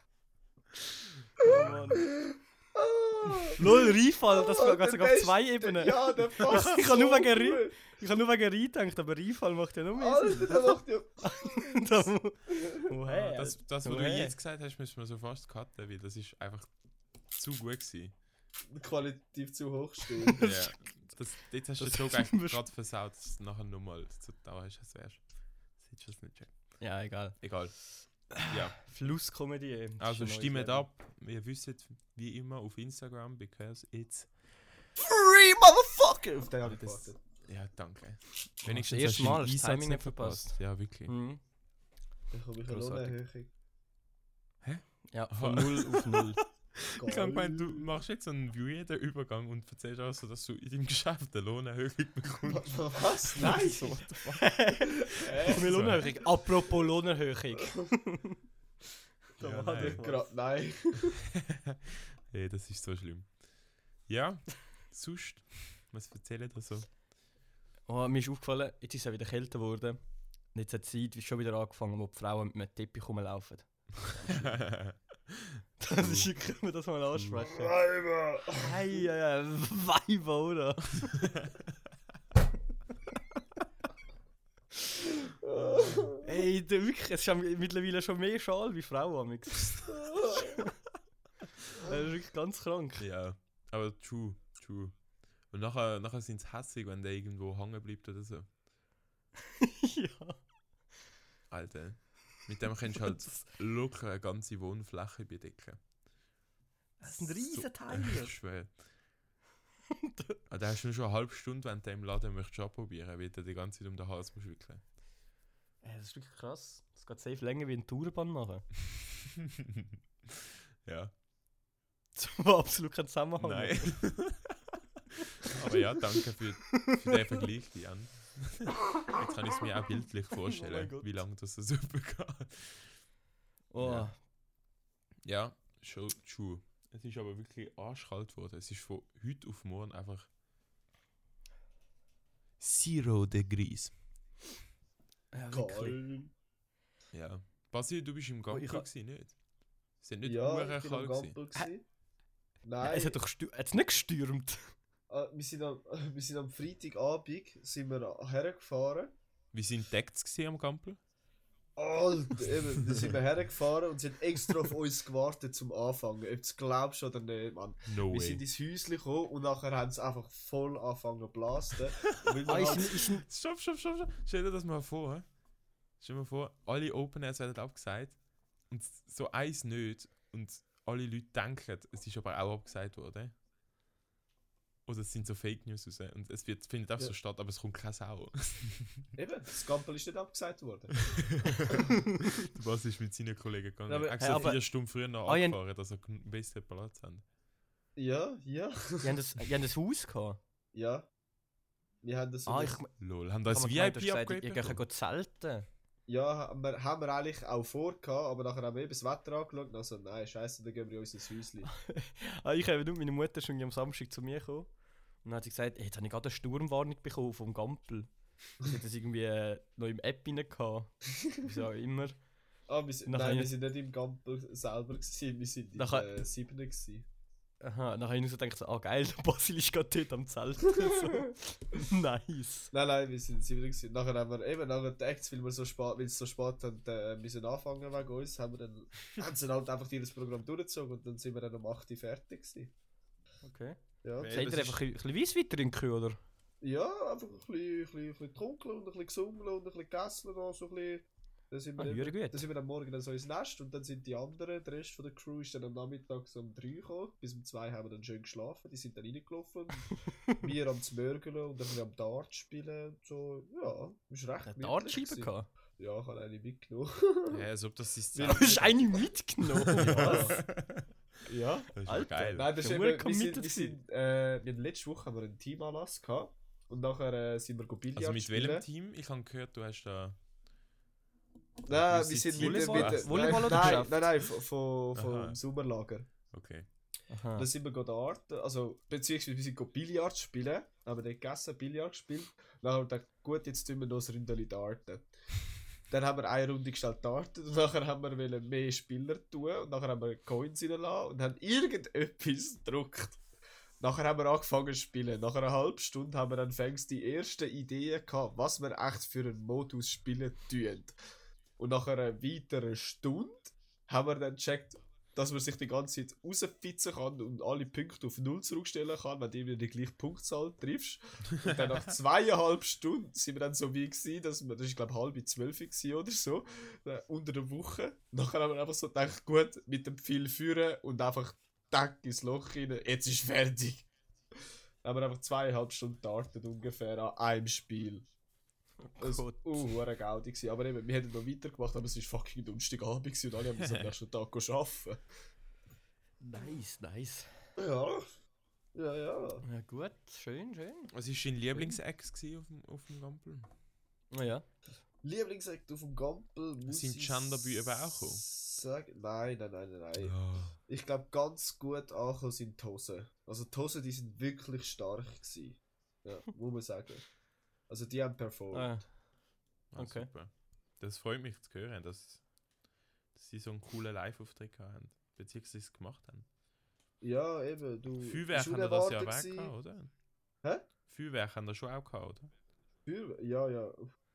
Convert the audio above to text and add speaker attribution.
Speaker 1: oh Mann. Lol, Reifall, das
Speaker 2: Ah,
Speaker 1: geht
Speaker 2: der
Speaker 1: sogar auf
Speaker 2: beste-
Speaker 1: zwei Ebenen.
Speaker 2: Ja, der passt.
Speaker 1: Ich kann nur
Speaker 2: so
Speaker 1: wegen Rie-
Speaker 2: gut.
Speaker 1: Ich habe nur wegen Rhein gedacht, aber Reifall macht ja noch mehr Sinn.
Speaker 2: Alter, der macht ja.
Speaker 1: Da mu- Woher?
Speaker 3: Ah, das, das, was du
Speaker 1: Woher?
Speaker 3: jetzt gesagt hast, müssen wir so fast cutten, weil das ist einfach zu gut gewesen.
Speaker 2: qualitativ zu hoch stehen.
Speaker 3: Ja. Das, jetzt hast du
Speaker 1: das
Speaker 3: den Joke
Speaker 1: hat
Speaker 3: eigentlich
Speaker 1: mich-
Speaker 3: gerade versaut, dass du nachher nochmal zu dauern hast, als wärst du. Das ist nicht checken.
Speaker 1: Ja, egal.
Speaker 3: Egal. Ja,
Speaker 1: Flusskomödie. Das
Speaker 3: also
Speaker 1: ist ein neues
Speaker 3: stimmt
Speaker 1: Level.
Speaker 3: ab. Wir wissen wie immer auf Instagram, because it's.
Speaker 4: Free Motherfucker!
Speaker 2: Auf den habe ich
Speaker 3: Das-
Speaker 2: gewartet.
Speaker 3: Ja, danke.
Speaker 1: das erste
Speaker 3: den
Speaker 1: Mal hast du das
Speaker 3: Einsatz
Speaker 1: Timing
Speaker 3: nicht
Speaker 1: nicht verpasst.
Speaker 3: Ja, wirklich.
Speaker 1: Mhm.
Speaker 2: Dann komme ich eine
Speaker 1: Grossartig.
Speaker 2: Lohnerhöhung.
Speaker 1: Ja,
Speaker 3: Aha.
Speaker 1: von 0 auf 0.
Speaker 3: Ich habe gemeint, du machst jetzt so einen weirden Übergang und erzählst auch so, dass du in deinem Geschäft eine Lohnerhöhung bekommst.
Speaker 2: Was? Nein!
Speaker 3: So, what the fuck?
Speaker 1: Von mir Lohnerhöhung. Apropos Lohnerhöhung. Da
Speaker 3: Ja,
Speaker 1: war
Speaker 3: nein.
Speaker 1: doch was.
Speaker 2: Gerade nein.
Speaker 3: Ey, das ist so schlimm. Ja, sonst, was erzählen da so?
Speaker 1: Oh, mir ist aufgefallen, jetzt ist es ja wieder kälter geworden. Und jetzt hat die Zeit wie schon wieder angefangen, wo die Frauen mit einem Teppich rumlaufen. Das ist, können wir das mal ansprechen?
Speaker 2: Weiber!
Speaker 1: Hey, äh, Weiber, oder? Ey, der, wirklich, es ist ja mittlerweile schon mehr Schal wie Frauen am Das ist wirklich ganz krank.
Speaker 3: ja, aber true, true. Und nachher, nachher sind sie hässig, wenn der irgendwo hängen bleibt oder so.
Speaker 1: ja.
Speaker 3: Alter, mit dem kannst du halt locker eine ganze Wohnfläche bedecken.
Speaker 1: Das sind
Speaker 3: So-
Speaker 1: riesen
Speaker 3: Ich schwöre. Aber da hast du schon eine halbe Stunde, wenn du im Laden möchtest abprobieren, weil du die ganze Zeit um den Hals musst wickeln.
Speaker 1: Ey, Äh, das ist wirklich krass. Das geht safe länger wie ein Tourbahn machen.
Speaker 3: ja.
Speaker 1: Wo absolut keinen
Speaker 2: Oh,
Speaker 1: Zusammenhang
Speaker 3: Nein. Aber ja, danke für, für den Vergleich, Jan. Jetzt kann ich es mir auch bildlich
Speaker 2: Oh
Speaker 3: vorstellen,
Speaker 1: Gott.
Speaker 3: wie lange das so super geht.
Speaker 1: Oh,
Speaker 3: Ja. Ja, schon true. Es ist aber wirklich arschkalt geworden. Es ist von heute auf morgen einfach Zero Degrees.
Speaker 1: ja, wirklich.
Speaker 2: Geil.
Speaker 3: Ja. Basil, du bist im Gamper
Speaker 1: ich ha-
Speaker 3: gewesen, nicht? Es sind nicht
Speaker 2: Oh, Ja,
Speaker 3: ja,
Speaker 2: ich bin am
Speaker 3: kalt gewesen.
Speaker 2: Gamper. gewesen.
Speaker 1: Ja,
Speaker 2: Nein,
Speaker 1: es hat doch gestü- hat's nicht gestürmt.
Speaker 2: äh, wir, sind am, wir sind am Freitagabend sind wir hergefahren.
Speaker 3: Wie sind Decks gewesen am Gamper?
Speaker 1: Oh.
Speaker 2: Alter, eben, da sind wir hergefahren und sind extra auf uns gewartet zum Anfangen. Ob du es glaubst oder nicht, Mann.
Speaker 3: No
Speaker 2: Wir sind
Speaker 3: way.
Speaker 2: ins Häuschen gekommen und nachher haben sie einfach voll angefangen zu blasten. Weil wir
Speaker 1: Ah, ist,
Speaker 2: halt-
Speaker 1: ist, ist,
Speaker 3: Stopp, stopp, stopp, stopp. Stell dir das mal vor. Stell dir mal vor, alle Open Airs werden abgesagt und so eins nicht und alle Leute denken, es ist aber auch abgesagt worden. Oder es sind so Fake News raus und es wird, findet auch
Speaker 2: Ja.
Speaker 3: so statt, aber es kommt keine Sau.
Speaker 2: Eben, das Gampel ist nicht abgesagt worden.
Speaker 3: Der Bass ist mit seinen Kollegen gegangen.
Speaker 1: Ja, aber-
Speaker 3: Extra
Speaker 1: Hey, aber-
Speaker 3: vier Stunden früher noch
Speaker 1: Ah, ja.
Speaker 3: angefahren, dass er einen besseren Platz hat.
Speaker 2: Ja, ja,
Speaker 1: die, haben das, die haben das Haus gehabt.
Speaker 2: ja. Wir haben das.
Speaker 1: ah, ich
Speaker 3: Lol, haben da ein
Speaker 1: man gemeint, du hast gesagt,
Speaker 3: VIP-Upgrade
Speaker 1: Ihr könnt
Speaker 3: bekommen?
Speaker 1: gehen zelten.
Speaker 2: ja, haben wir, haben wir eigentlich auch vor, gehabt, aber nachher haben wir eben das Wetter angeschaut und dann so, nein, scheiße, dann gehen wir in unser Häuschen.
Speaker 1: Ah, ich habe meine Mutter ist schon am Samstag zu mir gekommen. Und dann hat sie gesagt, «Ey, jetzt habe ich gerade eine Sturmwarnung bekommen vom Gampel. Sie hat das irgendwie äh, noch im App rein gehabt. Wieso auch immer.
Speaker 2: Ah, wir, sind-
Speaker 1: Nachher-
Speaker 2: nein, wir sind nicht im Gampel selber, gewesen, wir sind im
Speaker 1: Nachher-
Speaker 2: äh, Siebenen. Gewesen.
Speaker 1: Aha, dann habe ich nur so gedacht, so, ah geil, der Basil ist gerade dort am Zelten. so. nice.
Speaker 2: Nein, nein, wir sind im Siebenen. Gewesen. Nachher haben wir eben nachher die Acts, weil wir so spät, weil es so spät haben, äh, müssen anfangen wegen uns, haben wir dann, haben sie dann halt einfach ihr Programm durchgezogen und dann sind wir dann um 8 Uhr fertig gewesen.
Speaker 1: Okay.
Speaker 2: Ja.
Speaker 3: Ey,
Speaker 1: Seid
Speaker 3: das
Speaker 1: ihr einfach ein bisschen Weisswein trinken, oder?
Speaker 2: Ja, einfach ein bisschen, ein bisschen, ein bisschen getrunken und ein bisschen gesungen und ein bisschen gegessen. und so ein bisschen Dann sind,
Speaker 1: Ah,
Speaker 2: wir immer,
Speaker 1: hure gut.
Speaker 2: dann sind wir am Morgen dann so ins Nest und dann sind die anderen, der Rest von der Crew ist dann am Nachmittag so um 3 gekommen. Bis um 2 haben wir dann schön geschlafen, die sind dann reingelaufen. und wir am Zmörgeln und dann am Dart spielen und so. Ja, ist recht
Speaker 1: Eine
Speaker 2: gemütlich
Speaker 1: Dartscheibe
Speaker 2: gewesen.
Speaker 1: gehabt. Ah,
Speaker 2: Ja, ich habe eine mitgenommen.
Speaker 3: Ja, als ob das sein
Speaker 1: Du hast eine mitgenommen.
Speaker 2: Was?
Speaker 1: ja.
Speaker 3: Das ist
Speaker 1: Alter.
Speaker 3: geil.
Speaker 2: Nein, das ist
Speaker 1: Ja,
Speaker 2: eben,
Speaker 1: hure
Speaker 2: wir sind,
Speaker 1: committed
Speaker 2: wir sind, äh, wir haben letzte Woche haben wir einen Teamanlass gehabt. Und nachher äh, sind wir go Billard
Speaker 3: Also mit welchem
Speaker 2: spielen.
Speaker 3: Team? Ich habe gehört, du hast da.
Speaker 2: Nein,
Speaker 3: Mit
Speaker 2: wir sind mit,
Speaker 3: Team?
Speaker 2: mit, mit
Speaker 1: Volleyball-
Speaker 2: nein,
Speaker 1: Volleyball oder
Speaker 2: nein,
Speaker 1: Geschäft?
Speaker 2: nein, nein, von, von,
Speaker 3: Aha.
Speaker 2: vom Sommerlager.
Speaker 3: Okay.
Speaker 1: Aha.
Speaker 2: Dann sind wir dort, also beziehungsweise wir sind go Billard spielen, haben dann gegessen, Billard gespielt. Dann haben wir gedacht, gut, jetzt tun wir noch ein Ründchen Darten. Dann haben wir eine Runde gestellt Darten und nachher haben wir wollen mehr Spieler tun und nachher haben wir Coins reingelassen und haben irgendetwas gedruckt. Nachher haben wir angefangen zu spielen. Nach einer halben Stunde haben wir dann fängst die ersten Ideen gehabt, was wir echt für einen Modus spielen tun. Und nach einer weiteren Stunde haben wir dann gecheckt, dass man sich die ganze Zeit rausfitzen kann und alle Punkte auf Null zurückstellen kann, wenn du immer die gleiche Punktzahl triffst. Und dann nach zweieinhalb Stunden sind wir dann so wie gewesen, dass wir, das ist glaube ich halb zwölf gewesen oder so, äh, unter der Woche. Nachher haben wir einfach so gedacht, gut, mit dem viel führen und einfach Tack ins Loch rein, jetzt ist fertig. Dann haben wir einfach zweieinhalb Stunden getartet ungefähr an einem Spiel. Das war
Speaker 1: Gott.
Speaker 2: uh, eine Gaudi. gewesen. Aber eben, wir hätten noch weitergemacht, aber es war fucking Donnerstagabend gewesen und alle haben am nächsten Tag arbeiten.
Speaker 1: Nice, nice.
Speaker 2: Ja. Ja, ja.
Speaker 1: Ja, gut, schön, schön.
Speaker 3: Was war dein Lieblingsex gewesen auf dem, auf dem Gampel?
Speaker 1: Ah, Ja.
Speaker 2: Lieblingsakt auf dem Gampel. muss
Speaker 3: Sind
Speaker 2: ich
Speaker 3: Genderbü eben auch gekommen?
Speaker 2: Sagen. Nein, nein, nein, nein. nein. Ich glaube, ganz gut angekommen sind die Hosen. Also die Hosen, die sind wirklich stark gewesen. Ja, muss man sagen. Also die haben performt.
Speaker 1: Ah,
Speaker 3: Ah,
Speaker 1: Okay.
Speaker 3: Super. Das freut mich zu hören, dass, dass sie so einen coolen Live-Auftritt gehabt haben. Beziehungsweise es gemacht haben.
Speaker 2: Ja, eben, du.
Speaker 1: Hm.
Speaker 3: Feuerwerk
Speaker 2: ist
Speaker 3: haben wir das ja
Speaker 2: unerwartet
Speaker 3: weg
Speaker 2: gewesen.
Speaker 3: gehabt, oder?
Speaker 2: Hä?
Speaker 3: Feuerwerk haben wir schon auch gehabt, oder?
Speaker 2: Feuerwerk- Ja, ja.